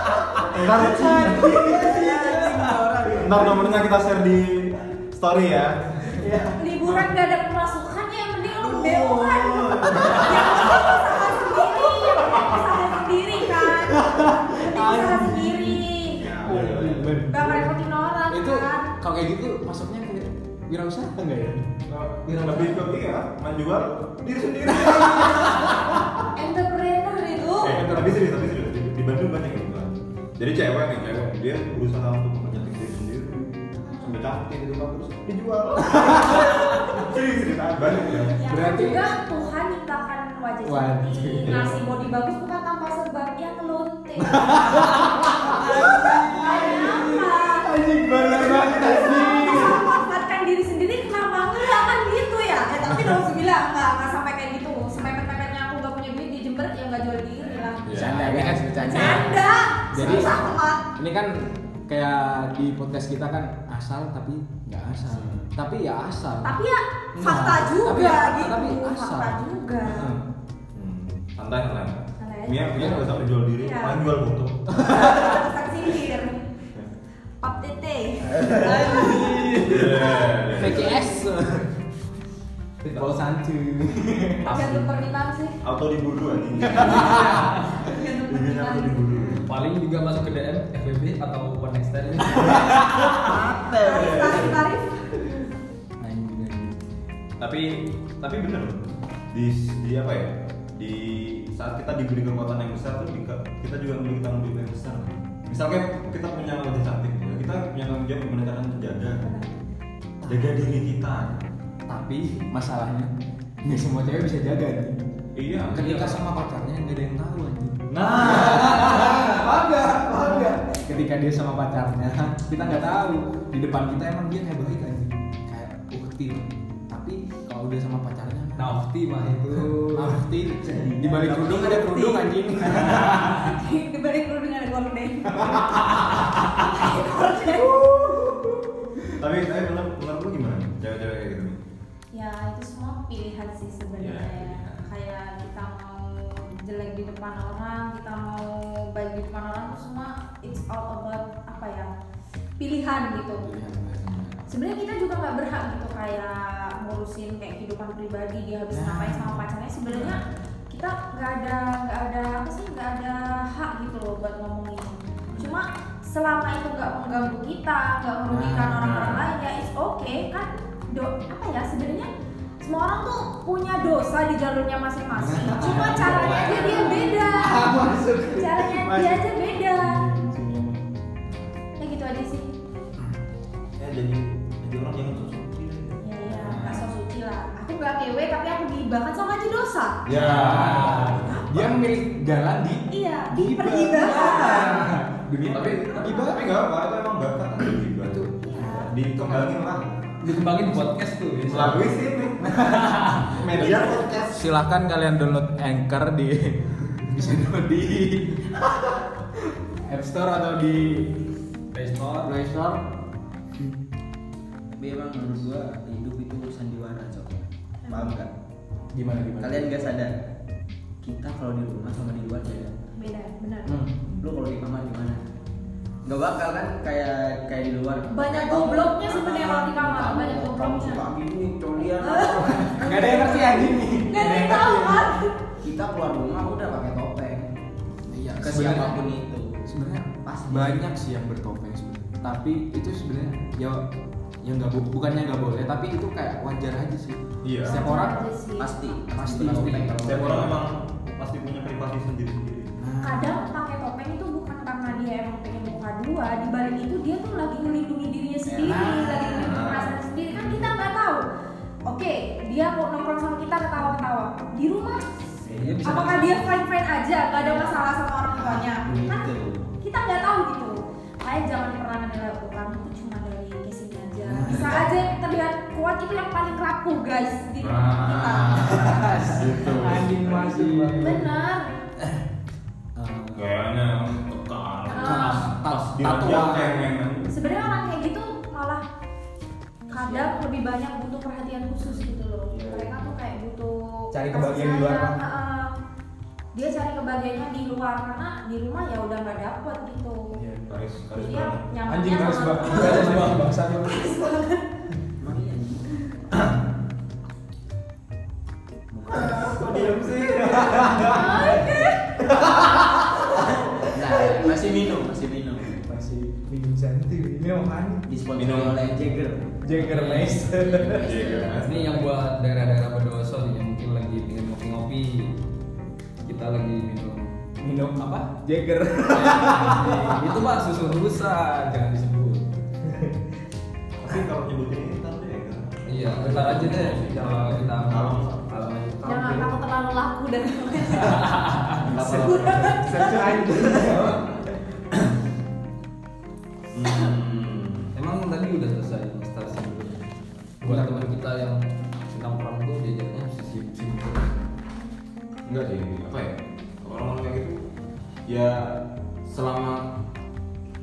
ntar iya, ntar nomornya kita share di story ya liburan gak ada pemasukan ya mending lu beo kan yang penting usaha sendiri yang penting usaha sendiri kan mending usaha sendiri gak ngerepotin orang itu kan kalau kayak gitu masuknya ke wirausaha nggak ya lebih ke iya menjual diri sendiri entrepreneur itu eh Oh. tapi serius tapi serius di, di Bandung banyak yang gitu jadi cewek nih cewek dia berusaha untuk menyetik diri sendiri sampai cantik gitu kan terus dijual serius serius ah, banyak ya ya Berarti- juga Tuhan ciptakan wajah Wajah. cantik ngasih body bagus bukan tanpa sebab yang lonte kenapa anjing banget banget Iya. memanfaatkan diri sendiri kenapa enggak kan gitu ya eh tapi dong sembilan enggak enggak sampai kayak gitu sampai pepetnya aku gak punya duit di Jember ya enggak jual diri lah bercanda ini kan bercanda canda Jadi- susah banget ini kan kayak di podcast kita kan asal tapi nggak asal tapi ya asal tapi ya fakta Nah, juga tapi ya- gitu tapi asal. Iya. fakta juga Heeh. Hmm, santai santai Santai aja. Mia Mia nggak usah jual diri Iya. paling jual foto Fakta sindir pap tete Iya. Iya. VKS Pitbull santu. jangan permintaan sih auto dibunuh anjing Iya. jangan Iya, Intinya auto permintaan dibunuh Paling juga masuk ke DM FBB atau One Next Time. tarif tarif tarif anjing anjing. tapi tapi bener loh. di di apa ya di saat kita diberi kekuatan yang besar tuh di- kita juga memiliki tanggung jawab yang besar misalnya kita punya wajah cantik ya, kita punya tanggung jawab gimana cara menjaga jaga diri kita tapi masalahnya nggak semua cewek bisa jaga nih iya ketika sama pacarnya nggak ada yang tahu anjing nah paham nggak paham nggak ketika dia sama pacarnya kita nggak tahu di depan kita emang dia kayak baik anjing kayak uktil tapi kalau udah sama pacarnya Naufti mah itu. Nafti di balik kerudung ada kerudung anjing di balik kerudung ada gorden tapi tapi menurut menurut lu gimana cewek-cewek kayak gitu ya itu semua pilihan sih sebenarnya Ya, pilihan. kayak kita mau jelek di depan orang kita mau baik di depan orang itu semua it's all about apa ya pilihan gitu sebenarnya kita juga nggak berhak gitu kayak ngurusin kayak kehidupan pribadi dia habis Nah. ngapain sama pacarnya sebenarnya kita nggak ada nggak ada apa sih nggak ada hak gitu loh buat ngomong itu cuma selama itu nggak mengganggu kita nggak merugikan Nah. orang-orang lain ya it's okay kan do apa ya sebenarnya semua orang tuh punya dosa di jalurnya masing-masing Nah, cuma caranya aja dia beda caranya dia aja beda ya gitu aja sih ya jadi jadi orang jangan sosok Ya, ya, nggak sok suci lah. Aku nggak kewe tapi aku diibakan sama aja dosa. ya dia memilih jalan di Iya, dipergibakan. dunia tapi tapi tapi nggak apa itu emang bakat gibah Itu. dikembangin lah Dikembangin podcast tuh. biasa. melalui sini media podcast silahkan kalian download anchor di bisa download di App Store atau di Play Store. Play Store Tapi emang menurut gua hidup itu sandiwara cok. Paham nggak? gimana gimana Kalian nggak sadar? Kita kalau di rumah sama di luar beda. Beda, benar. Hmm. Lu kalau di kamar gimana? Gak bakal kan kayak kayak di luar. Banyak gobloknya sebenarnya kalau di kamar, banyak gobloknya. Tapi ini colian. Gak ada yang ngerti anjing nih. Nggak ada yang tahu kan? Kita keluar rumah udah pakai topeng. Iya, Ke sebenarnya- siapapun itu. Sebenarnya Pasti. banyak sih yang bertopeng sebenarnya. Tapi itu sebenarnya ya ya nggak bu- bukannya nggak boleh, tapi itu kayak wajar aja sih. Iya. Setiap orang Aja sih. Pasti. Pasti. topeng kalau setiap orang emang pasti punya privasi sendiri sendiri Kan Kadang pakai topeng itu bukan karena dia emang pengen muka dua, di balik itu dia tuh lagi melindungi dirinya sendiri, Nah. lagi melindungi perasaan sendiri kan kita nggak tahu. Oke, dia mau nongkrong sama kita ketawa-ketawa. Di rumah Iya, bisa. Apakah dia fine fine aja nggak ada masalah sama orang tuanya kan Gitu. kita nggak tahu gitu makanya jangan pernah menilai orang itu cuma dari casing aja Nah. bisa aja yang terlihat kuat itu yang paling rapuh guys di kita Nah. Ah. Nah. Gitu. Anjing masuk banget. benar Gayanya tekan. Ah. Nah. Tas, Diajak tatoan. pengen. sebenarnya orang kayak gitu malah kadang lebih banyak butuh perhatian khusus gitu loh Iya. mereka tuh kayak butuh Cari kasih kebahagiaan di sayang, luar, kan? Pak. heeh. dia cari kebahagiaannya di luar karena di rumah ya udah nggak dapet gitu Iya. Karis, karis Jadi ya banget. nyamannya Anjing harus sama- bak. Harus bak. Bangsa Emang iya? Kok diam sih? Nah, masih minum, masih minum. Masih minum santai. Ini apaan? Disponsori Minum. oleh Jagger. Jägermeister. Jagger. Iya, Ini yang buat daerah-daerah berdosa nih yang mungkin lagi pengen ngopi-ngopi. Kita lagi minum. Minum apa? Jagger. Eh, itu mah susu rusa, jangan disebut. Tapi kalau nyebutin ini ntar deh. kan? Iya, bentar aja deh. Jangan kita Kalem. kalem aja. jangan takut terlalu laku dan Satu aja. Hmm. Emang tadi udah selesai instalasi dulu. Buat teman kita yang sedang perang tuh diajaknya sisi sisi. Enggak sih, apa ya? Orang-orang kayak gitu ya selama